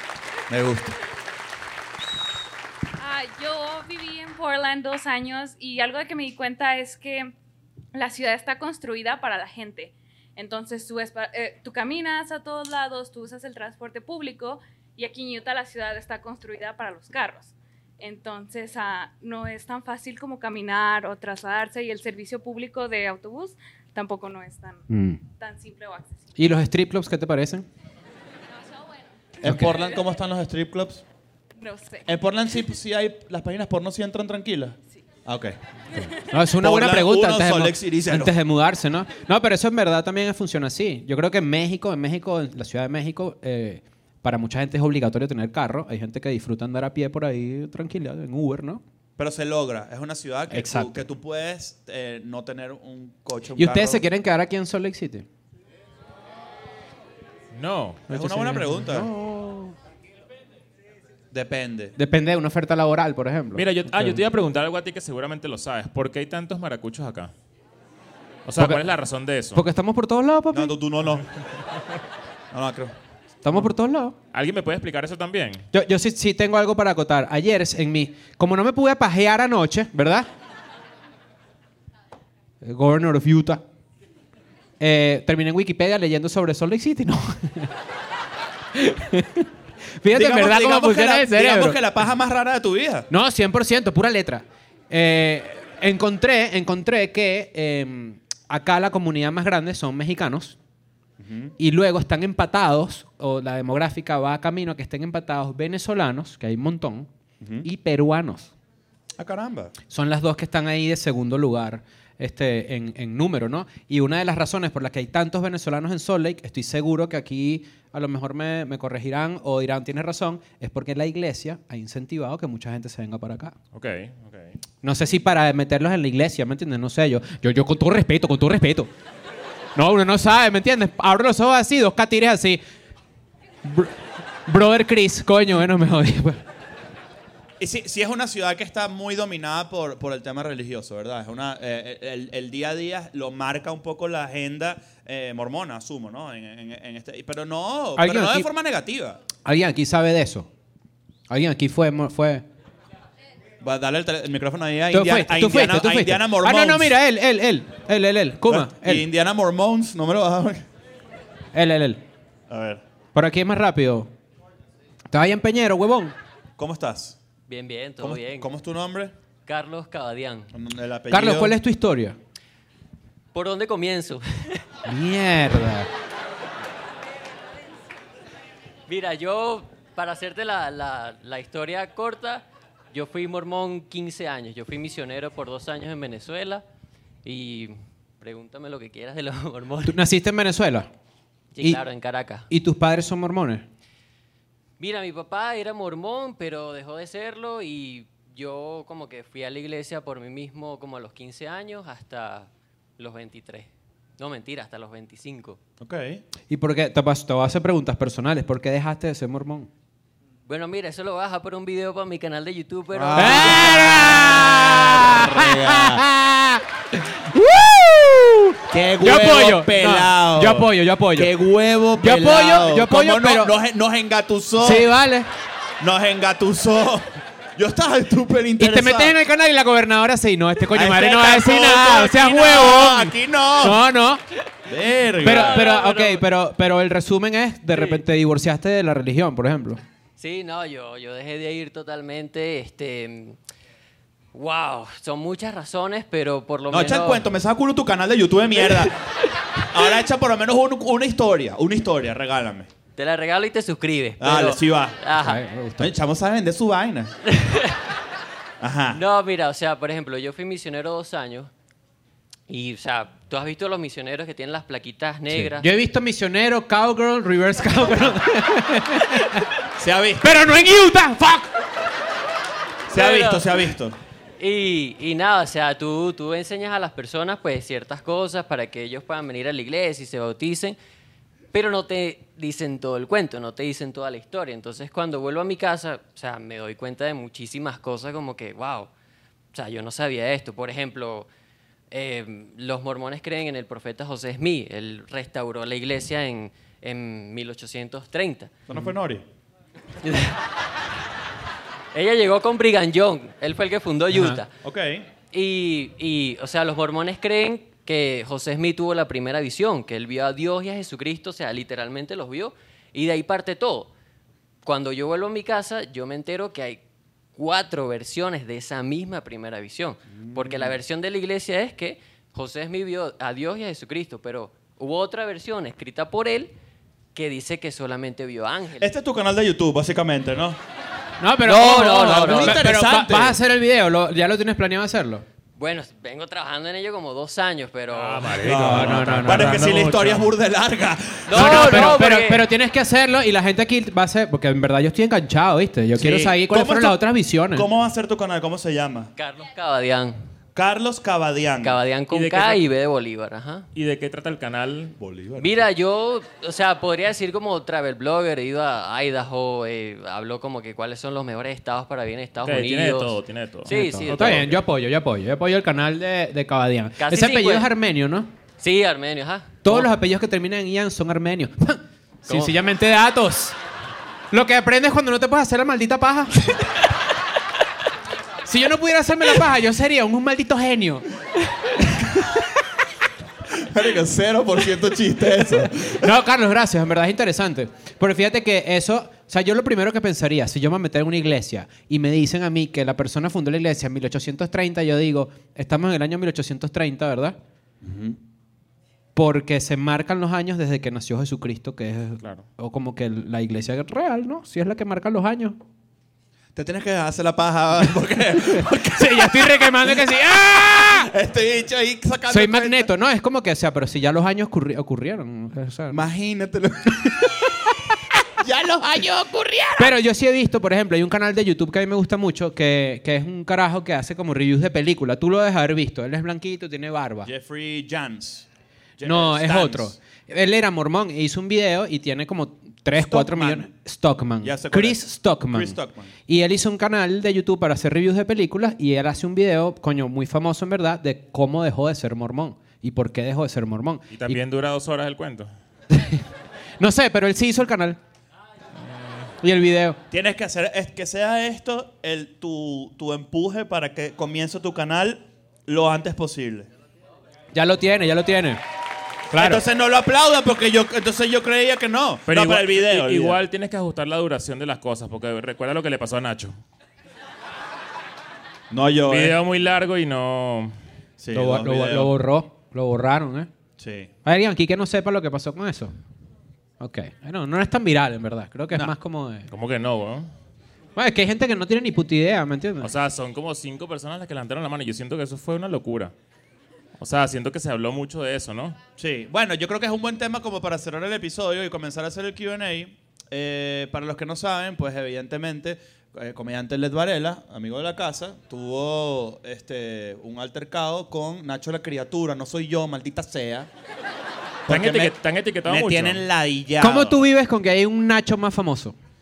Me gusta. Ah, yo viví en Portland dos años y algo de que me di cuenta es que la ciudad está construida para la gente. Entonces tú, es pa- eh, tú caminas a todos lados, tú usas el transporte público y aquí en Utah la ciudad está construida para los carros. Entonces ah, no es tan fácil como caminar o trasladarse y el servicio público de autobús tampoco no es tan, Mm. tan simple o accesible. ¿Y los strip clubs qué te parecen? Demasiado bueno. En Portland, ¿cómo están los strip clubs? No sé. En Portland sí, sí hay, las páginas porno sí entran tranquilas. Sí. Ah, ok. No, es una Por buena la pregunta uno, antes, de, Solex y mu- Díselo. antes de mudarse, ¿no? No, pero eso en verdad también funciona así. Yo creo que en México, en México, en la Ciudad de México, eh, para mucha gente es obligatorio tener carro. Hay gente que disfruta andar a pie por ahí tranquila, en Uber, ¿no? Pero se logra. Es una ciudad que, tú, Exacto. que tú puedes eh, no tener un coche. un ¿Y ustedes carro. se quieren quedar aquí en Salt Lake City? No. Es una buena pregunta. No. Depende. Depende de una oferta laboral, por ejemplo. Mira, yo, ah, Ok. yo te iba a preguntar algo a ti que seguramente lo sabes. ¿Por qué hay tantos maracuchos acá? O sea, Porque- ¿cuál es la razón de eso? Porque estamos por todos lados, papi. No, tú, tú no, no. No, no, creo. Estamos por todos lados. ¿Alguien me puede explicar eso también? Yo, yo sí, sí tengo algo para acotar. Ayer en mi... Como no me pude pajear anoche, ¿verdad? Eh, Governor of Utah. Eh, terminé en Wikipedia leyendo sobre Salt Lake City, ¿no? Fíjate, en Digamos- ¿verdad? digamos Cómo que funciona la- el cerebro. Digamos que la paja más rara de tu vida. No, 100%, pura letra. Eh, encontré, encontré que eh, acá la comunidad más grande son mexicanos y luego están empatados, o la demográfica va camino a que estén empatados venezolanos, que hay un montón, y peruanos. Ah, caramba. Son las dos que están ahí de segundo lugar este, en, en número, ¿no? Y una de las razones por las que hay tantos venezolanos en Salt Lake, estoy seguro que aquí a lo mejor me, me corregirán o dirán, tienes razón, es porque la iglesia ha incentivado que mucha gente se venga para acá. Ok, ok. No sé si para meterlos en la iglesia, ¿me entiendes? No sé, yo, yo, yo con todo respeto, con todo respeto. No, uno no sabe, ¿me entiendes? Abro los ojos así, dos catires así. Br- brother Chris, coño, bueno, me jodí. pues. Y sí, sí es una ciudad que está muy dominada por, por el tema religioso, ¿verdad? Es una, eh, el, el día a día lo marca un poco la agenda eh, mormona, asumo, ¿no? En, en- en este, y- pero no, pero ¿Alguien no aquí- de forma negativa. ¿Alguien aquí sabe de eso? ¿Alguien aquí fue? mo- fue? Va, dale el, tele- el micrófono ahí a, Tú Indiana, fuiste, a tú fuiste, Indiana, tú a fuiste. Indiana Ah, Mormons. Ah, no, no, mira, él, él, él, él, él, él, Kuma, Y él, Indiana Mormons, no me lo vas a ver. él, él, él. A ver, Por aquí es más rápido. ¿Estás ahí en Peñero, huevón? ¿cómo estás? Bien, bien, todo ¿Cómo, bien. cómo es tu nombre? Carlos Cabadián. El apellido. Carlos, ¿cuál es tu historia? ¿Por dónde comienzo? Mierda. Mira, yo, para hacerte la, la- la historia corta, yo fui mormón 15 años. Yo fui misionero por dos años en Venezuela. Y pregúntame lo que quieras de los ¿Tú mormones. naciste en Venezuela? Sí, y- claro, en Caracas. ¿Y tus padres son mormones? Mira, mi papá era mormón, pero dejó de serlo y yo como que fui a la iglesia por mí mismo como a los 15 años hasta los 23. No, mentira, hasta los 25. Ok. ¿Y por qué? Te, pas- te voy a hacer preguntas personales. ¿Por qué dejaste de ser mormón? Bueno, mira, eso lo baja por un video para mi canal de YouTube, pero... Ah. ¡Woo! ¡Qué Yo apoyo. No, yo apoyo, yo apoyo. ¡Qué huevo Yo apoyo, pelado! yo apoyo, ¿Cómo no? pero- Nos, nos engatusó. Sí, vale. Nos engatusó. Yo estaba súper Y interesado. te metes en el canal y la gobernadora sí, no, este coño Este madre no va a decir tampoco, nada, o aquí sea, no, huevo. aquí no. No, no. Verga. Pero, no, pero, no. ok, pero, pero el resumen es, de repente te divorciaste de la religión, por ejemplo. Sí, no, yo, yo dejé de ir totalmente, este... Wow, son muchas razones, pero por lo no, menos... echa el cuento, me saca culo tu canal de YouTube de mierda. Ahora echa por lo menos un- una historia, una historia, regálame. Te la regalo y te suscribes. Dale, pero- sí va. Ajá. Ay, me gustó. El chamo sabe vender su vaina. Ajá. No, mira, o sea, por ejemplo, yo fui misionero dos años y, o sea, tú has visto los misioneros que tienen las plaquitas negras. Yo he visto misionero, cowgirl, reverse cowgirl. Se ha visto, pero no en Utah, fuck. se ha Pero- visto, se ha visto. Y, y nada, o sea, tú, tú enseñas a las personas pues ciertas cosas para que ellos puedan venir a la iglesia y se bauticen, pero no te dicen todo el cuento, no te dicen toda la historia. Entonces, cuando vuelvo a mi casa, o sea, me doy cuenta de muchísimas cosas como que, wow, o sea, yo no sabía esto. Por ejemplo, eh, los mormones creen en el profeta José Smith, él restauró la iglesia en, en 1830. ¿Eso no fue Nori? Ella llegó con Brigham Young, él fue el que fundó Utah. Ok. Y, y, o sea, los mormones creen que José Smith tuvo la primera visión, que él vio a Dios y a Jesucristo, o sea, literalmente los vio, y de ahí parte todo. Cuando yo vuelvo a mi casa, yo me entero que hay cuatro versiones de esa misma primera visión, porque la versión de la iglesia es que José Smith vio a Dios y a Jesucristo, pero hubo otra versión escrita por él que dice que solamente vio ángeles. Este es tu canal de YouTube, básicamente, ¿no? No, pero No, ojo, no, ojo, no, ojo, no. pero- pero va- Interesante. vas a hacer el video, lo- ya lo tienes planeado hacerlo. Bueno, vengo trabajando en ello como dos años, pero... Ah, No, no, no, no. Bueno, es Ah, que sí, la historia es burda larga. No, No, no, no, pero, pero, porque- pero tienes que hacerlo y la gente aquí va a ser. Porque en verdad yo estoy enganchado, ¿viste? Yo quiero saber cuáles ¿Cómo fueron es tu- las otras visiones. ¿Cómo va a ser tu canal? ¿Cómo se llama? Carlos Cabadián. Carlos Cabadián. Cabadián con de qué K se- y B de Bolívar, ajá. ¿Y de qué trata el canal? Bolívar. Mira, yo, o sea, podría decir como travel blogger, he ido a Idaho, eh, habló como que cuáles son los mejores estados para vivir en Estados Ok, Unidos. tiene de todo, tiene de todo. Sí, Tiene de sí. todo. de Está todo. bien, yo apoyo, yo apoyo. Yo apoyo el canal de, de Cabadián. Casi pues. Ese apellido es cincuenta. armenio, ¿no? Sí, armenio, ajá. Todos ¿Cómo? los apellidos que terminan en Ian son armenios. Sencillamente datos. Lo que aprendes cuando no te puedes hacer la maldita paja. si yo no pudiera hacerme la paja, yo sería un, un maldito genio. Marico, 0% chiste eso. No, Carlos, gracias. En verdad es interesante. Pero fíjate que eso, o sea, yo lo primero que pensaría, si yo me meter en una iglesia y me dicen a mí que la persona fundó la iglesia en 1830, yo digo, estamos en el año 1830, ¿verdad? Porque se marcan los años desde que nació Jesucristo, que es Claro. o como que la iglesia real, ¿no? Si es la que marca los años. Te tienes que hacer la paja porque, porque Sí, ya estoy requemando que sí. ¡Ah! estoy dicho ahí sacando. Soy cuenta. magneto, ¿no? Es como que, o sea, pero si ya los años ocurri- ocurrieron. o sea, Imagínatelo. ¡Ya los años ocurrieron! Pero yo sí he visto, por ejemplo, hay un canal de YouTube que a mí me gusta mucho, que, que es un carajo que hace como reviews de película. Tú lo debes haber visto. Él es blanquito, tiene barba. Jeffrey Jans. No, Stans. es otro. Él era mormón e hizo un video y tiene como 3, 4 Stockman. millones. Stockman. Ya sé cuál Chris es. Stockman. Chris Stockman. Y él hizo un canal de YouTube para hacer reviews de películas y él hace un video, coño, muy famoso en verdad, de cómo dejó de ser mormón y por qué dejó de ser mormón. Y también dura dos horas el cuento. No sé, pero él sí hizo el canal. Ah, Y el video. Tienes que hacer es que sea esto el, tu, tu empuje para que comience tu canal lo antes posible. Ya lo tiene, ya lo tiene. Claro. Entonces no lo aplaudan porque yo entonces yo creía que no. no, para el video. i- el video. igual tienes que ajustar la duración de las cosas, porque recuerda lo que le pasó a Nacho. No yo. eh. Video muy largo y no. Sí, lo, bo- dos lo bo- videos. lo borró, lo borraron, ¿eh? Sí. Hay alguien aquí que no sepa lo que pasó con eso. Ok. Bueno, no es tan viral, en verdad. Creo que es más como de... ¿Cómo que no, weón? Bueno, es que hay gente que no tiene ni puta idea, ¿me entiendes? O sea, son como cinco personas las que levantaron la mano. y Yo siento que eso fue una locura. O sea, siento que se habló mucho de eso, ¿no? Sí, bueno, yo creo que es un buen tema como para cerrar el episodio y comenzar a hacer el QA. Eh, para los que no saben, pues evidentemente, eh, comediante Led Varela, amigo de la casa, tuvo este, un altercado con Nacho la Criatura. No soy yo, maldita sea. ¿Están, Porque me- etiquet- están etiquetados Me mucho? tienen ladillado. ¿Cómo tú vives con que hay un Nacho más famoso?